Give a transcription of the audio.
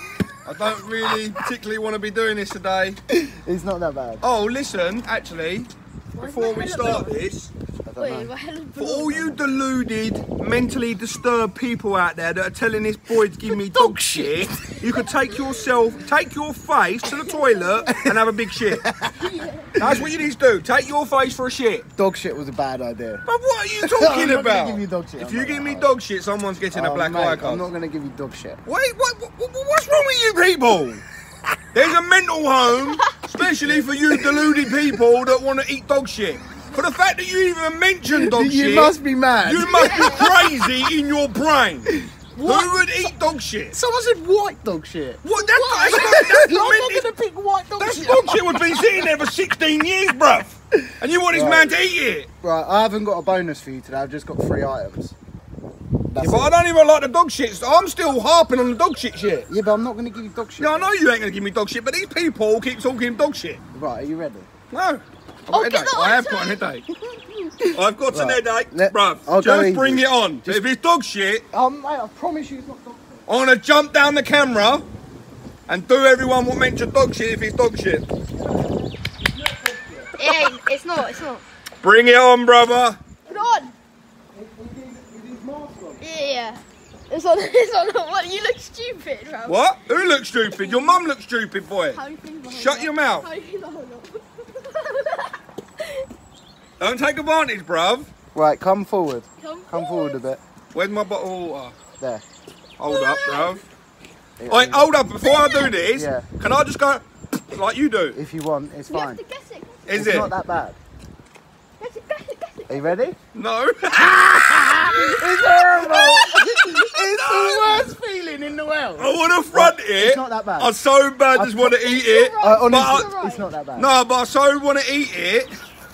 I don't really particularly want to be doing this today. It's not that bad. Oh, listen, actually, before we start this, I don't Wait, know. my head is for all you deluded, mentally disturbed people out there that are telling this boy to give me dog shit, you could take yourself, take your face to the toilet and have a big shit. That's what you need to do. Take your face for a shit. Dog shit was a bad idea. But what are you I'm talking not about? give you dog shit, If I'm you give me gonna. dog shit, someone's getting a Oh, black mate, eye I'm not going to give you dog shit. Wait, what, what, what- what's wrong with you people? There's a mental home, especially for you deluded people that want to eat dog shit. For the fact that you even mentioned dog you shit, You must be mad. you must be crazy in your brain. Who would eat dog shit? Someone said white dog shit. What? That's, not, that's I'm not going to pick white dog That's shit. dog shit was been sitting there for 16 years, bruv. And you want this man to eat it? Right, I haven't got a bonus for you today. I've just got three items. That's Yeah, but I don't even like the dog shit. So I'm still harping on the dog shit shit. Yeah, but I'm not going to give you dog shit. Yeah, I know you ain't gonna give me dog shit, but these people keep talking dog shit. Right, are you ready? No. I've Oh, got a headache. I have got a headache. I've got an Right. headache, Let- bruv. I'll go Just easy. bring it on. Just- If it's dog shit, Oh, mate, I promise you it's not dog shit. I'm gonna jump down the camera and do everyone what mentioned dog shit if it's dog shit. It ain't. It's not. It's not. Bring it on, brother. Put on. Yeah, yeah. It's on. It's on. What? You look stupid, bro. What? Who looks stupid? Your mum looks stupid, boy. How you Shut your mouth. How do you think behind that? Don't take advantage, bruv. Right, come forward. Come, Come forward a bit. Where's my bottle of water? There. Hold up, bruv. Yeah, Wait, hold up. Before I do this, Yeah. can I just go like you do? If you want, it's You fine. have to guess it. Is it's it? not that bad. Guess it. Guess it. Guess it. Are you ready? No. It's horrible. it's the worst feeling in the world. I want to front it. It's not that bad. I so bad I just want to eat it. I, honestly, But I- it's not that bad. No, but I so want to eat it,